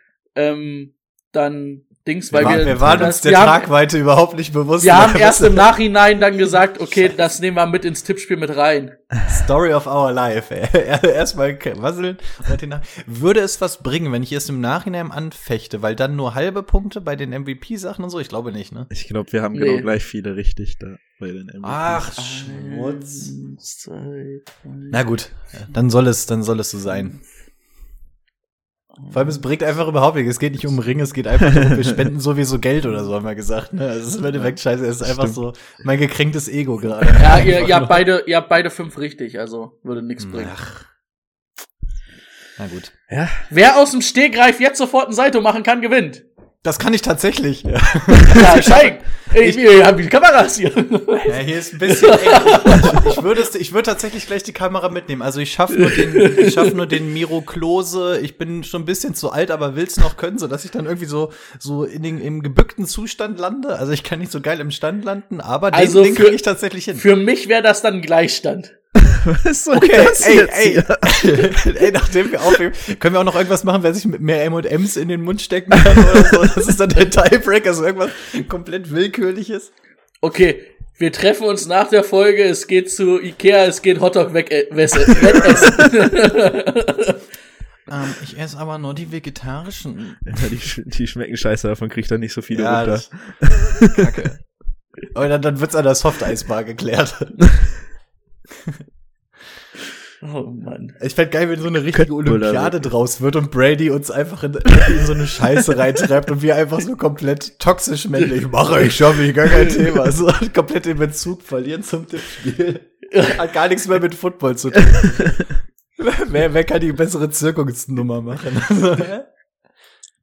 ähm, dann Dings, wir, weil waren, wir, wir waren das- uns der wir haben, Tragweite überhaupt nicht bewusst. wir haben Was- erst im Nachhinein dann gesagt, okay, das nehmen wir mit ins Tippspiel mit rein. Story of our life. ey. Erstmal nach Würde es was bringen, wenn ich es im Nachhinein anfechte, weil dann nur halbe Punkte bei den MVP-Sachen und so? Ich glaube nicht, ne? Ich glaube, wir haben Nee. genau gleich viele richtig da bei den MVPs. Ach, Schmutz. Na gut, dann soll es, dann soll es so sein. Vor allem, es bringt einfach überhaupt nichts. Es geht nicht um Ringe, es geht einfach darum, wir spenden sowieso Geld oder so, haben wir gesagt. Ne? Also es ist im Endeffekt scheiße, es ist einfach so mein gekränktes Ego gerade. Ja, ihr, ihr habt beide, ihr habt beide fünf richtig, also würde nichts bringen. Ach. Na gut. Ja, Wer aus dem Stegreif jetzt sofort ein Salto machen kann, gewinnt. Das kann ich tatsächlich. Ja, Ja, zeig. Ich, ich hab die Kameras hier. ja hier ist ein bisschen eng. Ich, würde es- ich würde tatsächlich gleich die Kamera mitnehmen. Also ich schaffe nur den, ich schaff nur den Miro Klose. Ich bin schon ein bisschen zu alt, aber will's noch können, so dass ich dann irgendwie so, so in den, im gebückten Zustand lande. Also ich kann nicht so geil im Stand landen, aber den, Also den für- kriege ich tatsächlich hin. Für mich wäre das dann Gleichstand. was soll Okay, das ey, jetzt ey, hier? ey, nachdem wir aufnehmen, können wir auch noch irgendwas machen, wer sich mit mehr M&M's in den Mund stecken kann oder so. Das ist dann der Tiebreaker, so irgendwas komplett willkürliches. Okay, wir treffen uns nach der Folge. Es geht zu Ikea, es geht Hotdog weg, äh, wesse- wettessen. Ähm, ich esse aber nur die vegetarischen. Ja, die, sch- die schmecken scheiße, davon kriegt er nicht so viele Ja, runter. Kacke. Aber dann, dann wird's an der Softeisbar geklärt. Oh Mann. Ich fänd geil, wenn so eine richtige Olympiade draus wird und Brady uns einfach in, in so eine Scheiße reintreibt und wir einfach so komplett toxisch männlich mache ich, schaffe ich, gar kein Thema. So komplett den Bezug verlieren zum Tippspiel. Hat gar nichts mehr mit Football zu tun. wer, wer kann die bessere Zirkungsnummer machen?